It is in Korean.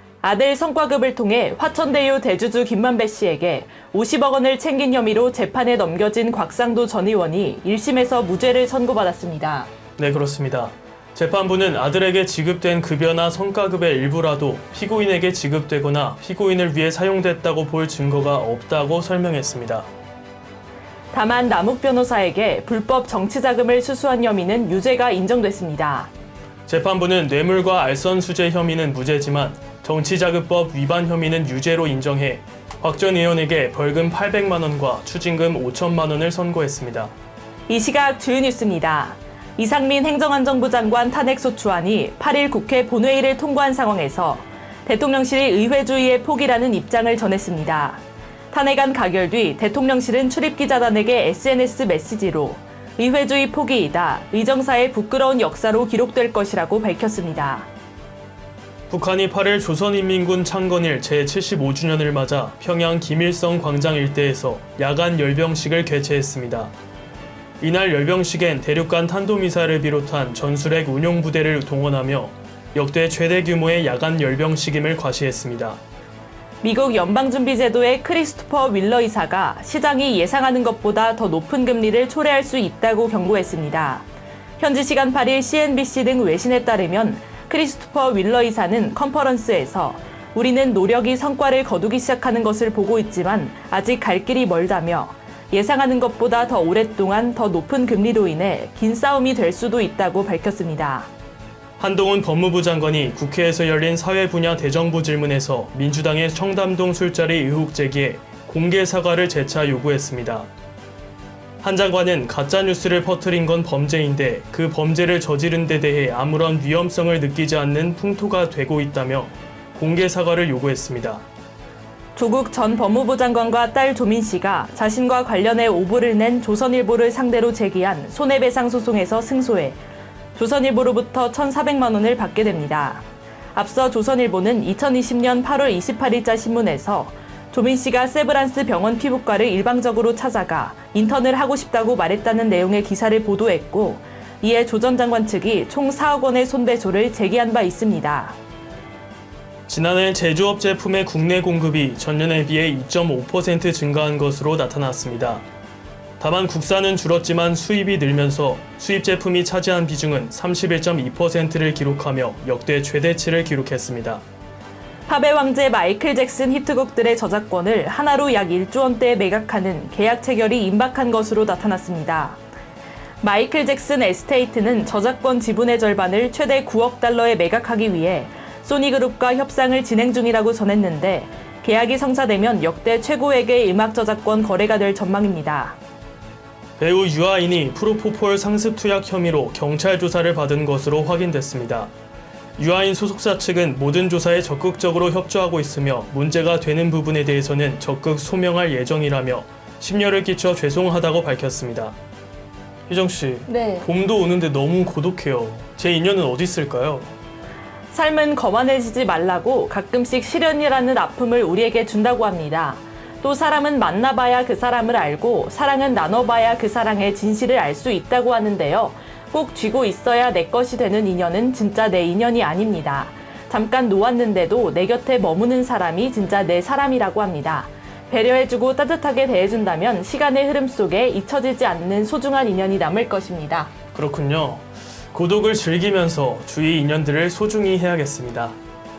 아들 성과급을 통해 화천대유 대주주 김만배 씨에게 50억 원을 챙긴 혐의로 재판에 넘겨진 곽상도 전 의원이 1심에서 무죄를 선고받았습니다. 네 그렇습니다. 재판부는 아들에게 지급된 급여나 성과급의 일부라도 피고인에게 지급되거나 피고인을 위해 사용됐다고 볼 증거가 없다고 설명했습니다. 다만 남욱 변호사에게 불법 정치 자금을 수수한 혐의는 유죄가 인정됐습니다. 재판부는 뇌물과 알선 수재 혐의는 무죄지만 정치자금법 위반 혐의는 유죄로 인정해 곽 전 의원에게 벌금 800만 원과 추징금 5천만 원을 선고했습니다. 이 시각 주요 뉴스입니다. 이상민 행정안전부 장관 탄핵소추안이 8일 국회 본회의를 통과한 상황에서 대통령실이 의회주의의 포기라는 입장을 전했습니다. 탄핵안 가결 뒤 대통령실은 출입기자단에게 SNS 메시지로 의회주의 포기이다. 의정사의 부끄러운 역사로 기록될 것이라고 밝혔습니다. 북한이 8일 조선인민군 창건일 제75주년을 맞아 평양 김일성 광장 일대에서 야간 열병식을 개최했습니다. 이날 열병식엔 대륙간 탄도미사일을 비롯한 전술핵 운용부대를 동원하며 역대 최대 규모의 야간 열병식임을 과시했습니다. 미국 연방준비제도의 크리스토퍼 윌러 이사가 시장이 예상하는 것보다 더 높은 금리를 초래할 수 있다고 경고했습니다. 현지 시간 8일 CNBC 등 외신에 따르면 크리스토퍼 윌러 이사는 컨퍼런스에서 우리는 노력이 성과를 거두기 시작하는 것을 보고 있지만 아직 갈 길이 멀다며 예상하는 것보다 더 오랫동안 더 높은 금리로 인해 긴 싸움이 될 수도 있다고 밝혔습니다. 한동훈 법무부 장관이 국회에서 열린 사회 분야 대정부 질문에서 민주당의 청담동 술자리 의혹 제기에 공개 사과를 재차 요구했습니다. 한 장관은 가짜 뉴스를 퍼뜨린 건 범죄인데 그 범죄를 저지른 데 대해 아무런 위험성을 느끼지 않는 풍토가 되고 있다며 공개 사과를 요구했습니다. 조국 전 법무부 장관과 딸 조민 씨가 자신과 관련해 오보를 낸 조선일보를 상대로 제기한 손해배상 소송에서 승소해 조선일보로부터 1,400만 원을 받게 됩니다. 앞서 조선일보는 2020년 8월 28일자 신문에서 조민 씨가 세브란스 병원 피부과를 일방적으로 찾아가 인턴을 하고 싶다고 말했다는 내용의 기사를 보도했고 이에 조 전 장관 측이 총 4억 원의 손배소를 제기한 바 있습니다. 지난해 제조업 제품의 국내 공급이 전년에 비해 2.5% 증가한 것으로 나타났습니다. 다만 국산은 줄었지만 수입이 늘면서 수입 제품이 차지한 비중은 31.2%를 기록하며 역대 최대치를 기록했습니다. 팝의 왕제 마이클 잭슨 히트곡들의 저작권을 하나로 약 1조 원대에 매각하는 계약 체결이 임박한 것으로 나타났습니다. 마이클 잭슨 에스테이트는 저작권 지분의 절반을 최대 9억 달러에 매각하기 위해 소니그룹과 협상을 진행 중이라고 전했는데 계약이 성사되면 역대 최고액의 음악 저작권 거래가 될 전망입니다. 배우 유아인이 프로포폴 상습 투약 혐의로 경찰 조사를 받은 것으로 확인됐습니다. 유아인 소속사 측은 모든 조사에 적극적으로 협조하고 있으며 문제가 되는 부분에 대해서는 적극 소명할 예정이라며 심려를 끼쳐 죄송하다고 밝혔습니다. 희정 씨, 네. 봄도 오는데 너무 고독해요. 제 인연은 어디 있을까요? 삶은 거만해지지 말라고 가끔씩 시련이라는 아픔을 우리에게 준다고 합니다. 또 사람은 만나봐야 그 사람을 알고 사랑은 나눠봐야 그 사랑의 진실을 알 수 있다고 하는데요. 꼭 쥐고 있어야 내 것이 되는 인연은 진짜 내 인연이 아닙니다. 잠깐 놓았는데도 내 곁에 머무는 사람이 진짜 내 사람이라고 합니다. 배려해주고 따뜻하게 대해준다면 시간의 흐름 속에 잊혀지지 않는 소중한 인연이 남을 것입니다. 그렇군요. 고독을 즐기면서 주위 인연들을 소중히 해야겠습니다.